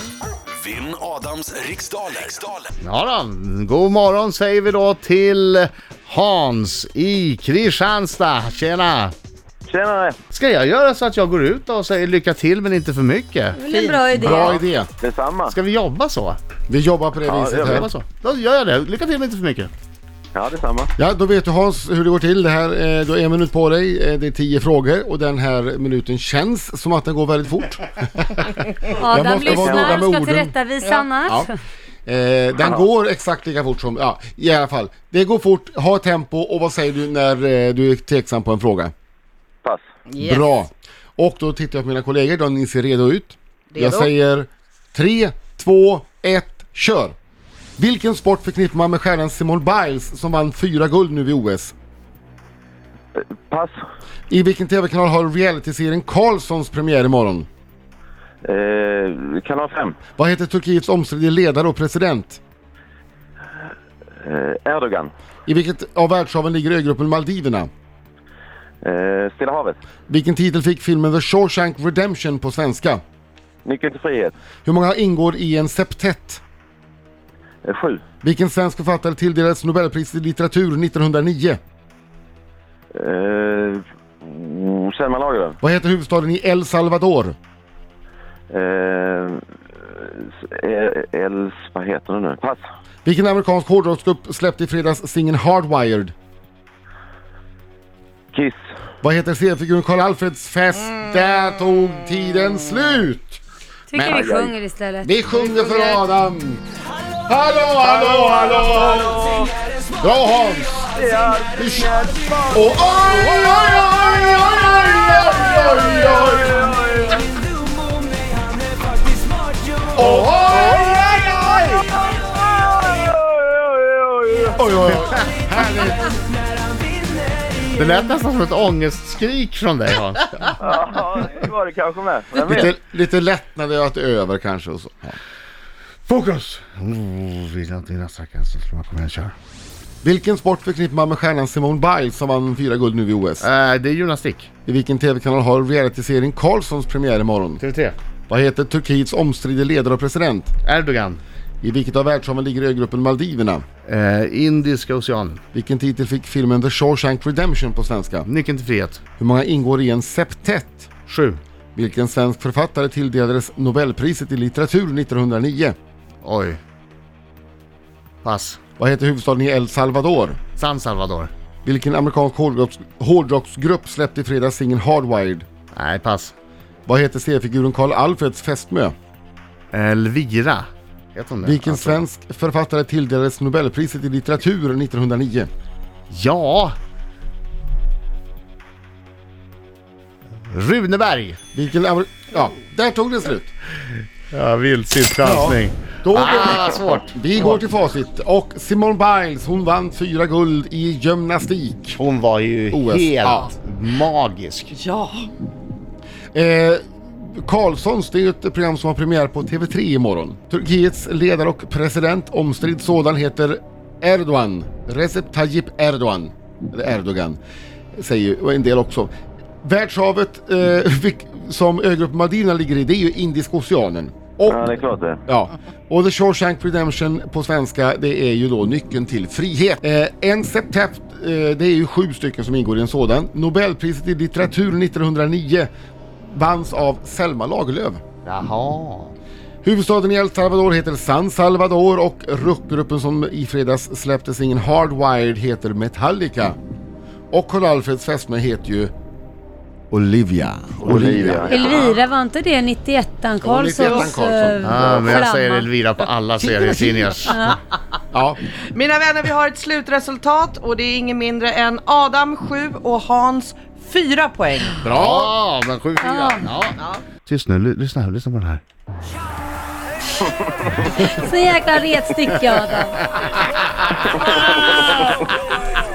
Vinn Adams riksdaler. riksdaler. Ja då, god morgon säger vi då till Hans i Kristianstad. Tjena! Tjenare! Ska jag göra så att jag går ut då och säger lycka till men inte för mycket? Det är en bra idé. Bra idé. Detsamma! Ska vi jobba så? Vi jobbar på det Ja, viset det gör här. Jobba så. Då gör jag det. Lycka till men inte för mycket. Ja, detsamma. Ja, då vet du Hans hur det går till. Det här, eh, du har en minut på dig, eh, det är tio frågor och den här minuten känns som att den går väldigt fort. Adam måste vara noga lyssnar, med ska orden. tillrättavisa annars. Eh, den går exakt lika fort som, ja i alla fall. Det går fort, ha tempo och vad säger du när eh, du är tveksam på en fråga? Pass. Yes. Bra! Och då tittar jag på mina kollegor, de ser redo ut. Jag Redo. säger 3, 2, 1, kör! Vilken sport förknippar man med stjärnan Simone Biles som vann fyra guld nu vid OS? Pass. I vilken TV-kanal har realityserien Karlssons premiär imorgon? Eh, kanal 5. Vad heter Turkiets omstridde ledare och president? Eh, Erdogan. I vilket av världshaven ligger ögruppen Maldiverna? Eh, Stilla havet. Vilken titel fick filmen The Shawshank Redemption på svenska? Nyckeln till frihet. Hur många ingår i en septett? Eh, 7. Vilken svensk författare tilldelades Nobelpriset i litteratur 1909? Eh, mm, Selma Lagerlöf. Vad heter huvudstaden i El Salvador? Eh, eh, Els... Vad heter den nu? Pass. Vilken amerikansk hårdrocksgrupp släppte i fredags singeln Hardwired? Kiss. Vad heter seriefiguren Karl-Alfreds fest? Där tog tiden slut! Tycker Men- vi sjunger istället. Vi sjunger för Adam! Hallå, hallå, hallå! Bra Hans! Vi kör. Och oj, oj, oj, oj, oj, oj, oj, oj! Och oj, oj, oj! Härligt! Det lät nästan som ett ångestskrik från dig Hans. Ja, det var det kanske med. Vem vet? Lite, lite lättnad över att det är över kanske och så. Fokus! Oh, vill att dina stackars så ska man komma igen kör. Vilken sport förknippar man med stjärnan Simone Biles som vann fyra guld nu vid OS? Eh, det är gymnastik. I vilken TV-kanal har realityserien Karlssons premiär imorgon? TV3. Vad heter Turkiets omstridde ledare och president? Erdogan. I vilket av världshaven ligger ögruppen Maldiverna? Eh, Indiska oceanen. Vilken titel fick filmen The Shawshank Redemption på svenska? Nyckeln till frihet. Hur många ingår i en septett? Sju. Vilken svensk författare tilldelades Nobelpriset i litteratur 1909? Oj. Pass. Vad heter huvudstaden i El Salvador? San Salvador. Vilken amerikansk hårdrocks- hårdrocksgrupp släppte i fredags singeln Hardwired? Nej, pass. Vad heter seriefiguren Karl Alfreds fästmö? Eh, Elvira. Heter hon det? Vilken Alltså, svensk författare tilldelades Nobelpriset i litteratur 1909? Ja! Runeberg! Vilken... amer- Ja, där tog det slut. Ja, vildsint chansning. Då går Ah, vad svårt. Vi går till facit och Simone Biles hon vann fyra guld i gymnastik. Hon var ju OS. helt Ja. magisk. Ja. Eh, Karlssons det är ju ett program som har premiär på TV3 imorgon. Turkiets ledare och president, omstridd sådan, heter Erdogan. Recep Tayyip Erdogan. Eller Erdogan, säger ju och en del också. Världshavet eh, vilk- som ögruppen Madina ligger i, det är ju Indiska oceanen. Och Ja, det är klart det. Ja, och The Shawshank Redemption på svenska det är ju då nyckeln till frihet. Eh, en septett, eh, det är ju sju stycken som ingår i en sådan. Nobelpriset i litteratur 1909 vanns av Selma Lagerlöf. Jaha. Huvudstaden i El Salvador heter San Salvador och rockgruppen som i fredags släppte singeln Hardwired heter Metallica. Och Carl Alfreds fästmö heter ju Olivia. Olivia. Elvira, var inte det 91 Ja, 91:an Karlssons Karlsson. eh, Ah, men jag säger flamma? Elvira på alla serietidningar. Ja, Mina vänner, vi har ett slutresultat och det är ingen mindre än Adam 7 och Hans 4 poäng. bra! Ja, men sju fyra. Ja. Tyst nu, ly- lyssna här, lyssna på den här. Så jäkla retstickig Adam.